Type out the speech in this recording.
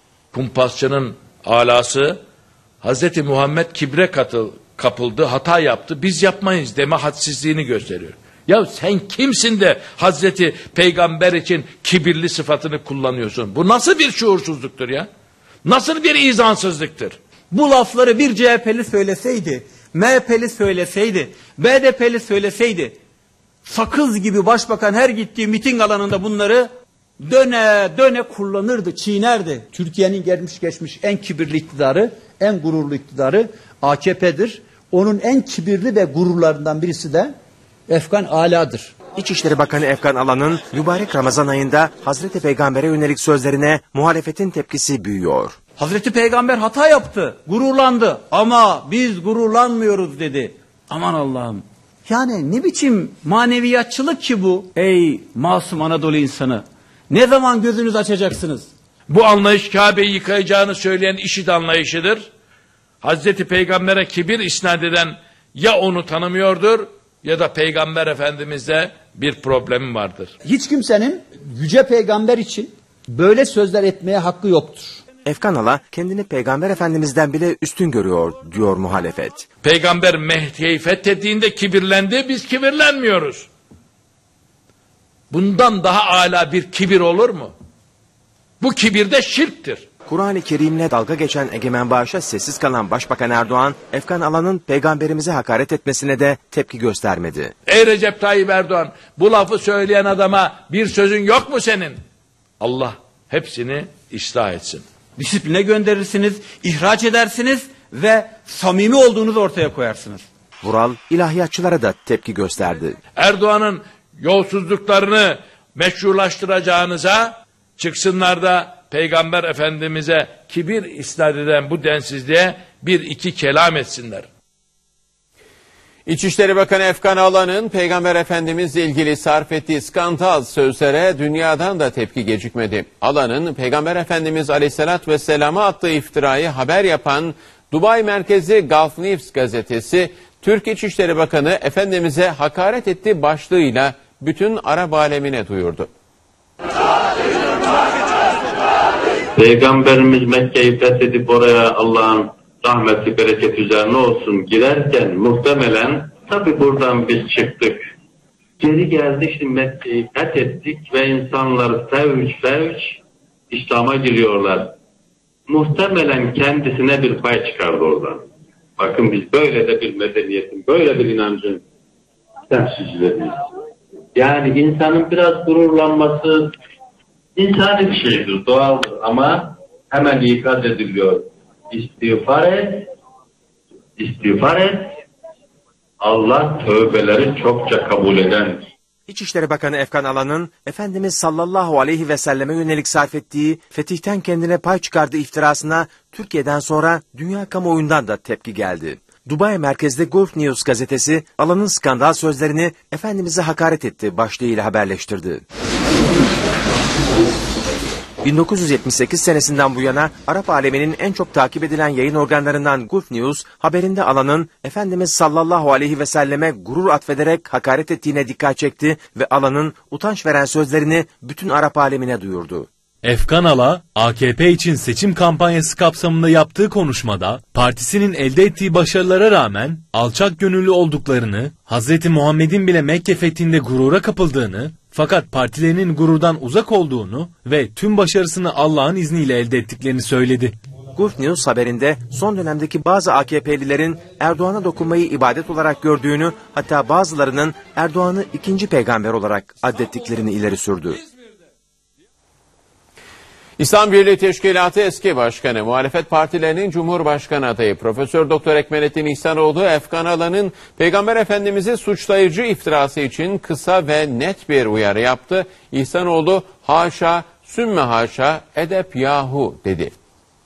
Kumpasçının alası Hazreti Muhammed kibre katıl, kapıldı, hata yaptı, biz yapmayız deme hadsizliğini gösteriyor. Ya sen kimsin de Hazreti Peygamber için kibirli sıfatını kullanıyorsun? Bu nasıl bir şuursuzluktur ya? Nasıl bir izansızlıktır? Bu lafları bir CHP'li söyleseydi, MHP'li söyleseydi, BDP'li söyleseydi, sakız gibi başbakan her gittiği miting alanında bunları döne döne kullanırdı, çiğnerdi. Türkiye'nin gelmiş geçmiş en kibirli iktidarı, en gururlu iktidarı AKP'dir. Onun en kibirli ve gururlarından birisi de Efkan Ala'dır. İçişleri Bakanı Efkan Alan'ın mübarek Ramazan ayında Hazreti Peygamber'e yönelik sözlerine muhalefetin tepkisi büyüyor. Hazreti Peygamber hata yaptı, gururlandı ama biz gururlanmıyoruz dedi. Aman Allah'ım. Yani ne biçim maneviyatçılık ki bu? Ey masum Anadolu insanı. Ne zaman gözünüz açacaksınız? Bu anlayış Kabe'yi yıkayacağını söyleyen işit anlayışıdır. Hazreti Peygamber'e kibir isnat eden ya onu tanımıyordur ya da Peygamber Efendimiz'de bir problemi vardır. Hiç kimsenin yüce peygamber için böyle sözler etmeye hakkı yoktur. Efkan Ala kendini Peygamber Efendimiz'den bile üstün görüyor diyor muhalefet. Peygamber Mehdi'yi fethettiğinde kibirlendi, biz kibirlenmiyoruz. Bundan daha âlâ bir kibir olur mu? Bu kibir de şirktir. Kur'an-ı Kerim'le dalga geçen Egemen Bağış'a sessiz kalan Başbakan Erdoğan, Efkan Alan'ın peygamberimize hakaret etmesine de tepki göstermedi. Ey Recep Tayyip Erdoğan, bu lafı söyleyen adama bir sözün yok mu senin? Allah hepsini ıslah etsin. Disipline gönderirsiniz, ihraç edersiniz ve samimi olduğunuzu ortaya koyarsınız. Vural, ilahiyatçılara da tepki gösterdi. Erdoğan'ın yolsuzluklarını meşrulaştıracağınıza çıksınlar da Peygamber Efendimiz'e kibir isnat eden bu densizliğe bir iki kelam etsinler. İçişleri Bakanı Efkan Alan'ın Peygamber Efendimizle ilgili sarf ettiği skandal sözlere dünyadan da tepki gecikmedi. Alan'ın Peygamber Efendimiz Aleyhisselatü Vesselam'a attığı iftirayı haber yapan Dubai merkezi Gulf News gazetesi Türk İçişleri Bakanı Efendimiz'e hakaret etti başlığıyla bütün Arap alemine duyurdu. Peygamberimiz Mekke'yi fethedip oraya Allah'ın rahmeti bereket üzerine olsun girerken muhtemelen tabi buradan biz çıktık. Geri geldik şimdi Mekke'yi fethettik ve insanlar fevç fevç İslam'a giriyorlar. Muhtemelen kendisine bir pay çıkardı oradan. Bakın biz böyle de bir medeniyetin, böyle bir inancın temsilcileriyiz. Yani insanın biraz gururlanması insani bir şeydir, doğaldır ama hemen ikaz ediliyor. İstiğfar et, istiğfar et, Allah tövbeleri çokça kabul edendir. İçişleri Bakanı Efkan Alan'ın Efendimiz sallallahu aleyhi ve selleme yönelik sarf ettiği fetihten kendine pay çıkardığı iftirasına Türkiye'den sonra dünya kamuoyundan da tepki geldi. Dubai merkezli Gulf News gazetesi Alan'ın skandal sözlerini Efendimiz'e hakaret etti başlığıyla haberleştirdi. 1978 senesinden bu yana Arap aleminin en çok takip edilen yayın organlarından Gulf News haberinde alanın Efendimiz sallallahu aleyhi ve selleme gurur atfederek hakaret ettiğine dikkat çekti ve alanın utanç veren sözlerini bütün Arap alemine duyurdu. Efkan Ala, AKP için seçim kampanyası kapsamında yaptığı konuşmada partisinin elde ettiği başarılara rağmen alçak gönüllü olduklarını, Hz. Muhammed'in bile Mekke fethinde gurura kapıldığını, fakat partilerinin gururdan uzak olduğunu ve tüm başarısını Allah'ın izniyle elde ettiklerini söyledi. Gulf News haberinde son dönemdeki bazı AKP'lilerin Erdoğan'a dokunmayı ibadet olarak gördüğünü hatta bazılarının Erdoğan'ı ikinci peygamber olarak addettiklerini ileri sürdü. İslam Birliği Teşkilatı eski başkanı, muhalefet partilerinin Cumhurbaşkanı adayı Profesör Doktor Ekmelettin İhsanoğlu, Efkan Alan'ın Peygamber Efendimiz'i suçlayıcı iftirası için kısa ve net bir uyarı yaptı. İhsanoğlu, haşa, sümme haşa, edep yahu dedi.